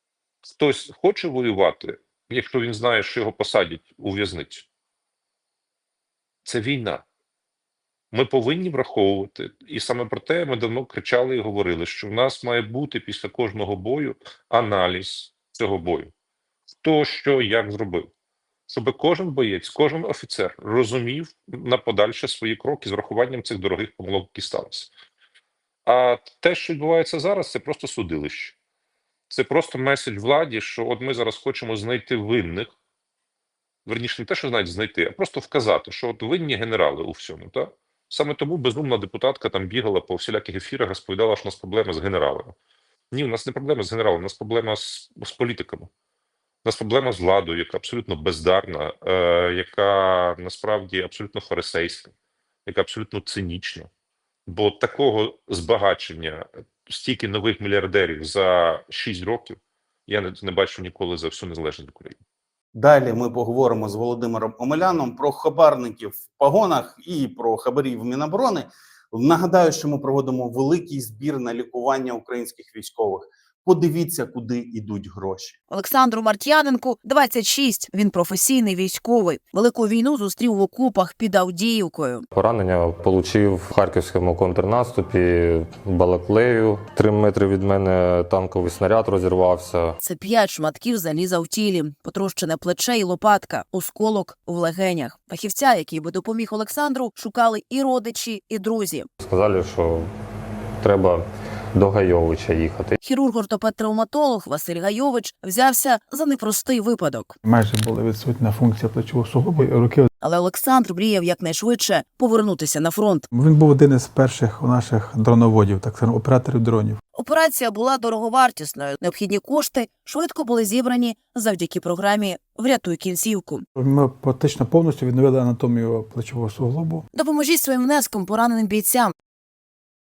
Хтось хоче воювати, якщо він знає, що його посадять у в'язницю. Це війна. Ми повинні враховувати, і саме про те ми давно кричали і говорили, що в нас має бути після кожного бою аналіз цього бою. Хто що як зробив. Щоб кожен боєць, кожен офіцер розумів на подальше свої кроки з врахуванням цих дорогих помилок, які сталися. А те, що відбувається зараз, це просто судилище. Це просто меседж владі, що от ми зараз хочемо знайти винних. Верніше, не те, що навіть знайти, а просто вказати, що от винні генерали у всьому. Так? Саме тому безумна депутатка там бігала по всіляких ефірах, розповідала, що у нас проблеми з генералами. Ні, у нас не проблема з генералами, у нас проблема з, з політиками. У нас проблема з владою, яка абсолютно бездарна, е, яка насправді абсолютно фарисейська, яка абсолютно цинічна. Бо такого збагачення стільки нових мільярдерів за 6 років я не, не бачу ніколи за всю незалежність України. Далі ми поговоримо з Володимиром Омеляном про хабарників в погонах і про хабарів Міноборони. Нагадаю, що ми проводимо великий збір на лікування українських військових. Подивіться, куди йдуть гроші. Олександру Мартяненку 26. Він професійний військовий. Велику війну зустрів в окопах під Авдіївкою. Поранення отримав в харківському контрнаступі Балаклею. Три метри від мене танковий снаряд розірвався. Це п'ять шматків заліза в тілі, потрощене плече і лопатка, осколок в легенях. Фахівця, який би допоміг Олександру, шукали і родичі, і друзі. Сказали, що треба до Гайовича їхати. Хірург-ортопед-травматолог Василь Гайович взявся за непростий випадок. майже була відсутня функція плечового суглобу і руки. Але Олександр мріяв якнайшвидше повернутися на фронт. Він був один із перших наших дроноводів, так само операторів дронів. Операція була дороговартісною. Необхідні кошти швидко були зібрані завдяки програмі Врятуй кінцівку. Ми практично повністю відновили анатомію плечового суглобу. Допоможіть своїм внеском пораненим бійцям.